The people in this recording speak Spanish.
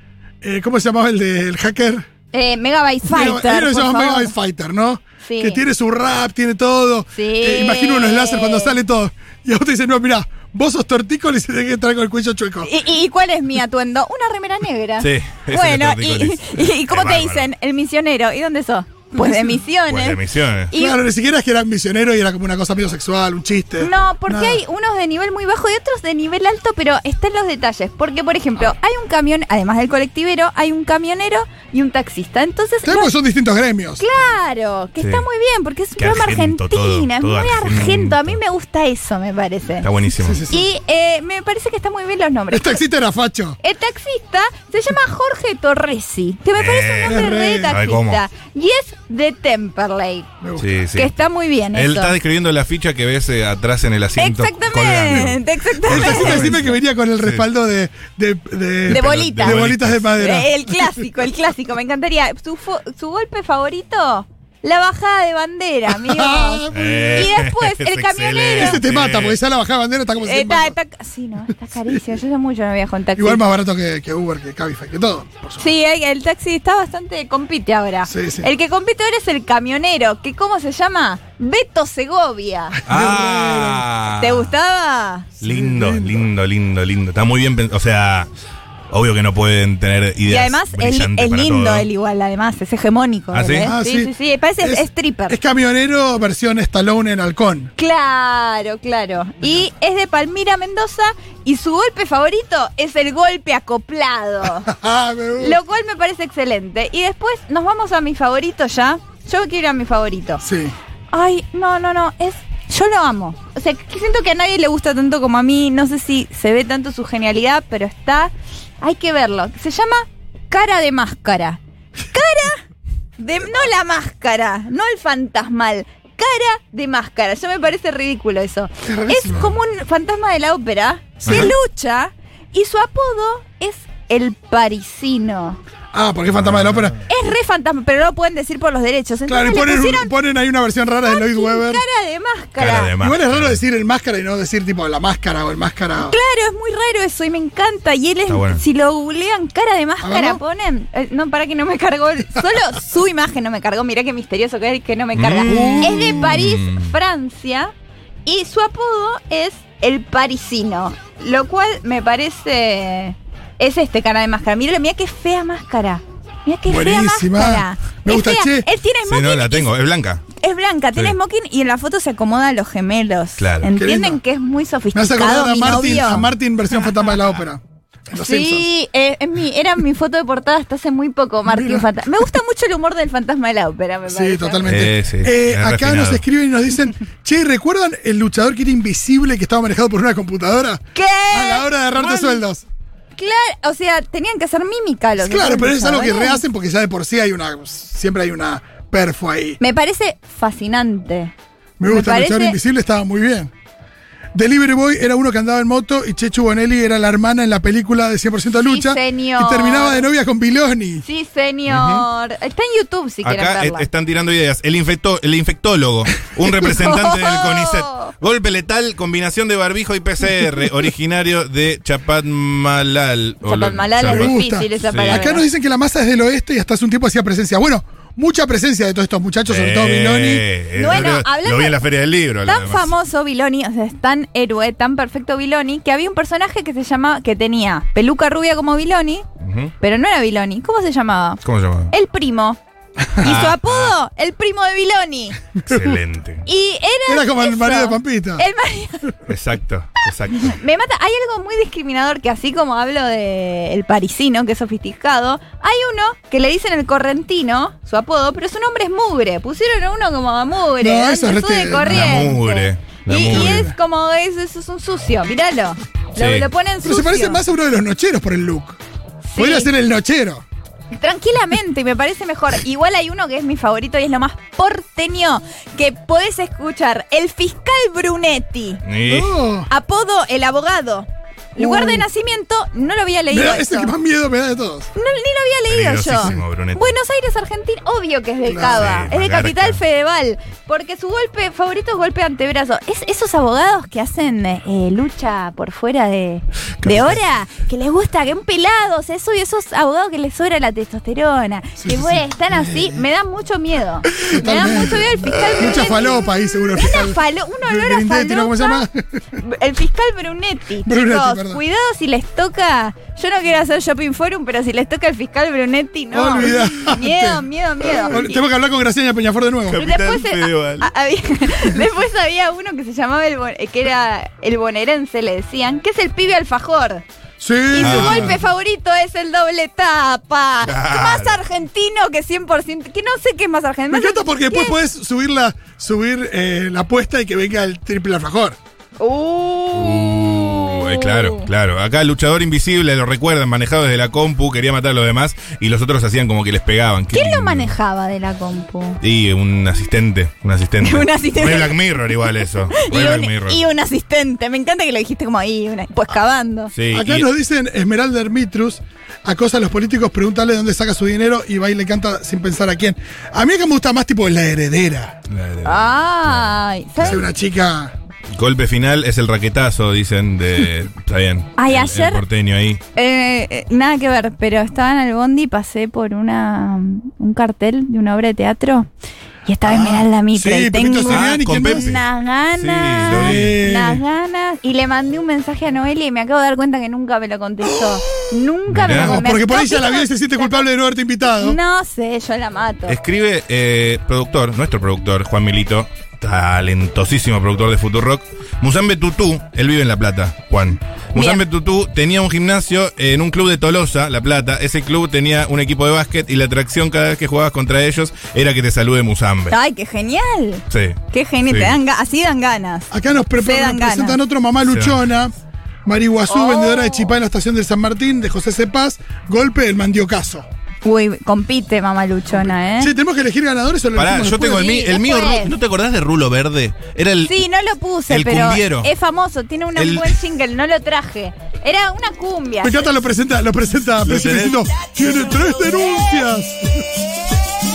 eh, ¿Cómo se llamaba el del hacker? eh, Megabyte Hay Fighter. uno que se por llama favor. Mega Man Fighter, ¿no? Sí. Que tiene su rap, tiene todo. Sí. Eh, imagino unos láser cuando sale todo. Y a vos te dicen, no, mirá, vos sos tortícolis y tenés que entrar con el cuello chueco. ¿Y, y- y cuál es mi atuendo? Una remera negra. Sí, ese Bueno, es el y, Tortícolis. y, y cómo Qué te bárbaro. dicen? El misionero. ¿Y dónde sos? Pues de misiones. Pues de misiones. Y- Claro, ni siquiera es que eran misioneros y era como una cosa medio sexual, un chiste. eh, No, porque Nada. hay unos de nivel muy bajo y otros de nivel alto, pero están los detalles. Porque, por ejemplo, Ah. hay un camión, además del colectivero, hay un camionero y un taxista. Entonces, Claro, los- porque son distintos gremios. claro, que Sí. está muy bien, porque es un Qué programa argento argentino, todo, es todo muy argento. argento. A mí me gusta eso, me parece. Está buenísimo. Sí, sí, sí. Y eh, me parece que están muy bien los nombres. El taxista era facho. El taxista se llama Jorge Torresi, que me parece un Eh, nombre re de re. Ay, ¿cómo? taxista. Y es de Temperley, Me gusta. Sí, sí. que está muy bien Él eso. está describiendo la ficha que ves eh, atrás en el asiento. colgando. Exactamente, El exactamente. taxista encima que venía con el Sí. respaldo de. De, de- De bolitas. de bolitas de madera. Eh, El clásico, el clásico, me encantaría. Su, fo- su golpe favorito, la bajada de bandera, amigos. Eh, Y después, el es camionero. Este te excelente. mata, porque ya la bajada bandera está como. Eh, siempre. ta- ta- sí, no, está carísimo. Yo ya mucho no viajo en taxi. Igual más barato que, que Uber, que Cabify, que todo. por supuesto. Sí, el, el taxi está bastante compite ahora. Sí, sí. El que compite ahora es el camionero, que ¿cómo se llama? Beto Segovia. Ah. ¿Te gustaba? Lindo, Sí, lindo, lindo, lindo. Está muy bien pensado. O sea, obvio que no pueden tener ideas. Y además es, li- brillantes es para lindo todo. él igual, además, es hegemónico. ¿Ah, él, sí? ¿eh? Ah, sí, sí, sí, parece Es- stripper. Es camionero versión Stallone en halcón. Claro, claro. Y es de Palmira Mendoza y su golpe favorito es el golpe acoplado. Ah, me gusta. lo cual me parece excelente. Y después nos vamos a mi favorito ya. Yo quiero ir a mi favorito. Sí. Ay, no, no, no. Es. Yo lo amo. O sea, que siento que a nadie le gusta tanto como a mí. No sé si se ve tanto su genialidad, pero está. Hay que verlo. Se llama Cara de Máscara. Cara de. No la máscara, no el fantasmal. Cara de máscara. Yo me parece ridículo eso. Es como un fantasma de la ópera que Ajá. lucha y su apodo es el parisino. Ah, porque es fantasma de la ópera. Es re fantasma, pero no lo pueden decir por los derechos. Claro, Entonces y le ponen, pusieron ponen ahí una versión rara de Lloyd Webber. cara de máscara. Cara de máscara. Igual es raro decir el máscara y no decir tipo la máscara o el máscara. Claro, es muy raro eso y me encanta. Y él es, Está bueno. si lo googlean, cara de máscara verlo. ponen. Eh, no, para que no me cargó. el- Solo su imagen no me cargó. Mirá qué misterioso que es que no me carga. Mm. Es de París, Francia. Y su apodo es el parisino. Lo cual me parece. Es este cara de máscara. Mira, mira qué fea máscara. Mira qué fea Buenísima. máscara. Me Es gusta, fea. che. Él tiene Sí, smoking no, la tengo. Es blanca. es blanca, tiene Sí. smoking y en la foto se acomodan los gemelos. Claro. Qué ¿Entienden lindo. que es Me muy hace sofisticado acordar a mi Martin, novio? a Martin versión fantasma de la ópera. en Los Simpsons. Sí, eh, es mi, era mi foto de portada hasta hace muy poco, Martín Mira. Fantasma. Me gusta mucho el humor del fantasma de la ópera, me parece. Sí, totalmente. Eh, sí, Eh, es acá refinado. nos escriben y nos dicen, che, ¿recuerdan el luchador que era invisible que estaba manejado por una computadora? ¿Qué? A la hora de agarrarte Bueno, sueldos. Claro, o sea, tenían que hacer mímica los Claro, pero es algo que luchadores. rehacen porque ya de por sí hay una. Siempre hay una perfo ahí. Me parece fascinante. Me gusta, el parece- luchador invisible estaba muy bien. Delivery Boy era uno que andaba en moto y Chechu Bonelli era la hermana en la película de 100% Lucha. señor. Y terminaba de novia con Biloni. Sí, señor. Está en YouTube si quieren Acá verla. est- están tirando ideas. El, infecto- el infectólogo, un representante del CONICET. Golpe letal, combinación de barbijo y PCR, originario de Chapatmalal. O lo- Chapatmalal es Me Chapat- gusta. difícil esa Sí. palabra. Acá nos dicen que la masa es del oeste y hasta hace un tiempo hacía presencia. Bueno, mucha presencia de todos estos muchachos, sobre todo Biloni. Eh, Bueno, lo- hablando- Lo vi en la Feria del Libro. Tan además. famoso Viloni, o sea, es tan héroe, tan perfecto Viloni, que había un personaje que se llamaba, que tenía peluca rubia como Viloni, Ujú. pero no era Viloni. ¿Cómo se llamaba? ¿Cómo se llamaba? El primo. Y su apodo, el primo de Viloni. Excelente. Y era. Era como el eso. marido de Pampita. El marido- Exacto, exacto. Me mata. Hay algo muy discriminador que, así como hablo del parisino, que es sofisticado, hay uno que le dicen el correntino, su apodo, pero su nombre es Mugre. Pusieron a uno como Mugre. No, eso es Antes tú de rete- corriente. La mugre, la y, y mugre. es como, eso, eso es un sucio. Míralo. Lo, Sí. lo ponen Pero sucio. se parece más a uno de los nocheros por el look. Sí. Podría ser el nochero. Tranquilamente, y me parece mejor. Igual hay uno que es mi favorito y es lo más porteño que podés escuchar. El fiscal Brunetti. Y- No. Apodo el abogado. Lugar de Uh. nacimiento, no lo había Me leído. da- eso. es el que más miedo me da de todos. No, ni lo había leído Peligrosísimo, yo. Brunetti. Buenos Aires, Argentina, obvio que es del Claro. Cava. Sí, es de Magarca. Capital Fedeval. Porque su golpe favorito es golpe de antebrazo. Es esos abogados que hacen eh, lucha por fuera de, de hora, que les gusta, que un pelados, eso, y esos abogados que les sobra la testosterona, que bueno, están así, me da mucho miedo. Eh. Me da Totalmente. mucho miedo el fiscal. Mucha Brunetti. falopa ahí, seguro. el Una fiscal. falo- un olor a Grindetti, ¿no? ¿Cómo se falopa. llama? El fiscal Brunetti, Brunetti, chicos, perdón. cuidado si les toca. Yo no quiero hacer shopping forum, pero si les toca el fiscal Brunetti, no. Olvidate. Miedo, miedo, miedo. Ol- Tengo que hablar con Graciela Peñafor de nuevo. Y Después, Capitán Fedeval. a- a- había, después había uno que se llamaba el bon- eh, que era el bonaerense, le decían, que es el pibe alfajor. Sí. Y su Ah. golpe favorito es el doble tapa. Claro. Más argentino que 100%, que no sé qué es más argentino. Me Más encanta porque después ¿Qué? podés subir la, subir, eh, la apuesta y que venga el triple alfajor. Uh. Uh, eh, claro, claro. Acá el luchador invisible, lo recuerdan, manejado desde la compu, quería matar a los demás y los otros hacían como que les pegaban. Qué ¿Quién lo lindo. manejaba de la compu? Y un asistente, un asistente. Un asistente. Re Black Mirror igual eso. Re Y Black un, Mirror. y un asistente. Me encanta que lo dijiste como ahí, una- Ah, pues cavando. Sí, Acá y- nos dicen Esmeralda Hermitrus, acosa a los políticos, preguntarle dónde saca su dinero y va y le canta sin pensar a quién. A mí acá me gusta más tipo la heredera. Ah. Ay, Es ¿sabes? una chica. Golpe final es el raquetazo, dicen de. Está bien. Ay, El- el ayer- porteño ahí. Eh, eh, nada que ver, pero estaba en el bondi y pasé por una un cartel de una obra de teatro y estaba Esmeralda Mitre Ah, sí, y tengo Pepito Seriani, Ah, con ¿quién más? Pepe. unas ganas, Sí, lo vi. unas ganas y le mandé un mensaje a Noelia y me acabo de dar cuenta que nunca me lo contestó. nunca me Mirá. lo No, contestó. porque por ahí ya la vida vida se siente culpable de no haberte invitado. No sé, yo la mato. Escribe eh, productor, nuestro productor, Juan Milito, talentosísimo productor de Futurock. Musambe Tutú, él vive en La Plata, Juan. Musambe Tutú tenía un gimnasio en un club de Tolosa, La Plata. Ese club tenía un equipo de básquet y la atracción cada vez que jugabas contra ellos era que te salude Musambe. Ay, qué genial. Sí. Qué genial, Sí. te dan ga- así dan ganas. Acá nos, pre- Se dan nos presentan ganas. otro mamá luchona. Mariguazú, Oh. vendedora de chipá en la estación de San Martín, de José Cepaz, golpe del mandiocazo. Uy, compite, mamá luchona, ¿eh? Sí, tenemos que elegir ganadores o lo Pará, elegimos yo después? tengo el, Sí, mí- el mío. después. Ru- ¿No te acordás de Rulo Verde? Era el. Sí, no lo puse, El pero cumbiero. es famoso, tiene un El- buen single, no lo traje. Era una cumbia. Me encanta, lo presenta, lo presenta Presi tenés? diciendo, tiene tres denuncias.